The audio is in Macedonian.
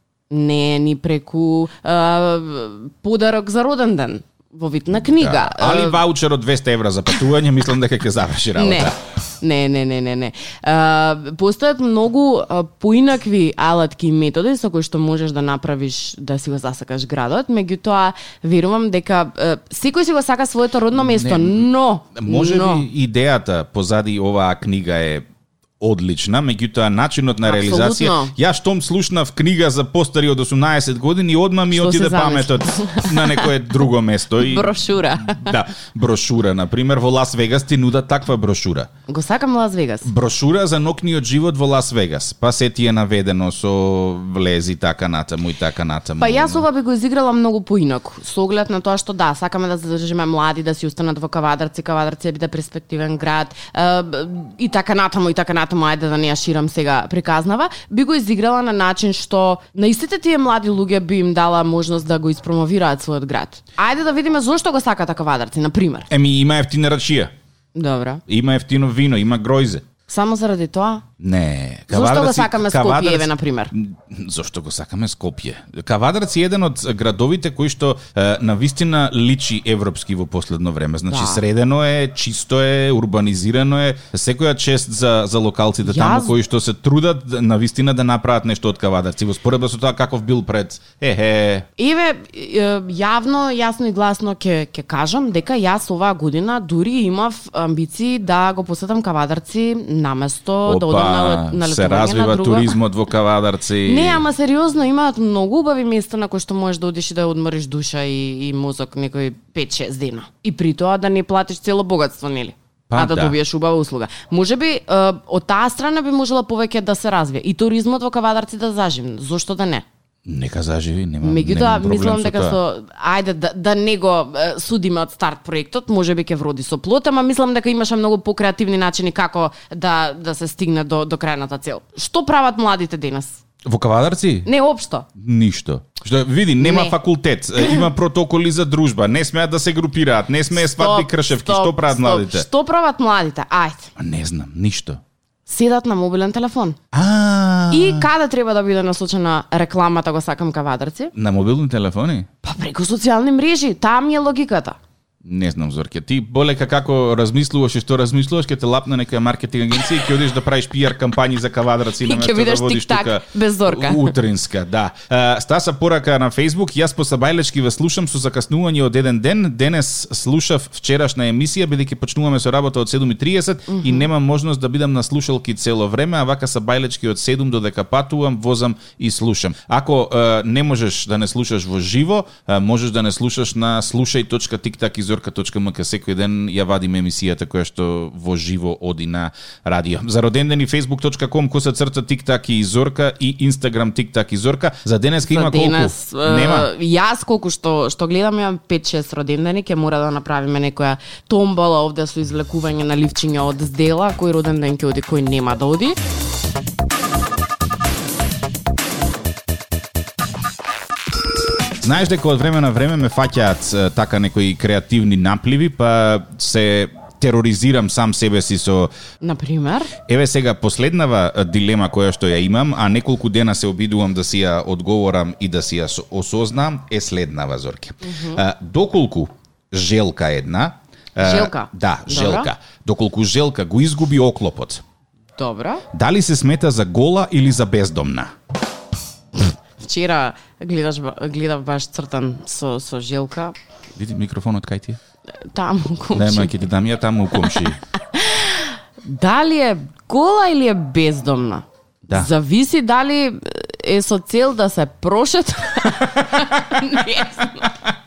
Не е ни преку а, подарок за роден ден во вид на книга. Да. Али ваучер од 200 евра за патување, мислам дека ќе заврши Не. работа. Не, не, не, не, не. А, постојат многу а, поинакви алатки и методи со кои што можеш да направиш да си го засакаш градот, меѓутоа верувам дека а, секој си го сака своето родно место, но Може но, би идејата позади оваа книга е одлична, меѓутоа начинот на реализација. Апсолутно. Ја штом слушнав книга за постари од 18 години, одма ми Што се отиде замисли? паметот на некое друго место и брошура. да, брошура на пример во Лас Вегас ти нуда таква брошура. Го сакам Лас Вегас. Брошура за нокниот живот во Лас Вегас. Па се ти е наведено со влези така натаму и така натаму. Па јас ова би го изиграла многу поинаку, со оглед на тоа што да, сакаме да задржиме млади, да си останат во Кавадарци, Кавадарци да биде перспективен град, е, б- и така натаму, и така натаму, ајде да не ја ширам сега приказнава, би го изиграла на начин што на истите тие млади луѓе би им дала можност да го испромовираат својот град. Ајде да видиме зошто го сакате Кавадарци, на пример. Еми има ефтина рачија, Добро. има ефтино вино, има гројзе. Само заради тоа? Не, Зошто го Кавадарци- сакаме Кавадарци- Скопје, еве, на пример? Зошто го сакаме Скопје? Кавадарци е еден од градовите кои што е, на вистина личи европски во последно време. Значи Да. средено е, чисто е, урбанизирано е. Секоја чест за за локалците Јас- таму кои што се трудат на вистина да направат нешто од Кавадарци во споредба со тоа каков бил пред. Ехе, Еве, е, јавно, јасно и гласно ќе ќе кажам дека јас оваа година дури имав амбиции да го посетам Кавадарци наместо да одам на, лет- на се летување на развива друга. туризмот во Кавадарци. Не, ама сериозно, имаат многу убави места на кои што можеш да одиш и да одмориш душа и, и мозок некои 5-6 дена. И при тоа да не платиш цело богатство, нели? Па, а да, да. добиеш убава услуга. Може би е, од таа страна би можела повеќе да се развие и туризмот во Кавадарци да заживне. Зошто да не? Нека заживи, нема Меѓутоа, немам проблем мислам со дека тоа. со ајде да, да не го е, судиме од старт проектот, може би ќе вроди со плот, ама мислам дека имаше многу покреативни начини како да да се стигне до до крајната цел. Што прават младите денес? во Кавадарци? Не општо. Ништо. Што види, нема Не. не. факултет, е, има протоколи за дружба, не смеат да се групираат, не смее сватби Стоп, кршевки, стоп, што прават стоп. младите? Што прават младите? Ајде, Па Не знам, ништо. седат на мобилен телефон. А, И каде треба да биде насочена рекламата, го сакам кавадарци? на мобилни телефони? Па преку социјални мрежи, таа ми е логиката. Не знам, Зорке. Ти болека како размислуваш и што размислуваш, ќе те лапне некоја маркетинг агенција и ќе одиш да правиш пиар кампањи за кавадраци И ќе на место да бидеш водиш тик-так, тука. без Зорка. Утринска, да. А, Стаса порака на Facebook, јас по Сабајлечки ве слушам со закаснување од еден ден. Денес слушав вчерашна емисија, бидејќи почнуваме со работа од 7.30 и немам можност да бидам на слушалки цело време, а вака Сабајлечки од 7 додека патувам, возам и слушам. Ако е, не можеш да не слушаш во живо, е, можеш да не слушаш на slušaj.tiktakizorka.mk секој ден ја вадиме емисијата која што во живо оди на радио. За роденден и facebook.com коса црта тиктак и зорка и instagram тиктак и зорка. За денеска има За денес, колку? Нема. е, Јас колку што што гледам имам 5-6 родендени, ќе мора да направиме некоја томбола овде со извлекување на ливчиња од здела, кој роден ден ќе оди, кој нема да оди. Знаеш дека од време на време ме фаќаат е, така некои креативни напливи, па се тероризирам сам себе си со На пример, Еве сега последнава е, дилема која што ја имам, а неколку дена се обидувам да си ја одговорам и да си ја со- осознам е следнава зорке. Mm -hmm. Доколку желка една Е, Желка. Да, Добро. желка. Доколку желка го изгуби оклопот, Добро. дали се смета за гола или за бездомна? Вчера гледаш, ба- гледав баш цртан со, со желка. Види микрофонот кај ти е? Таму, Дај комши. ма ќе ти дам ја таму у комши. Дали е гола или е бездомна? Да. Зависи дали е со цел да се прошет. не знам.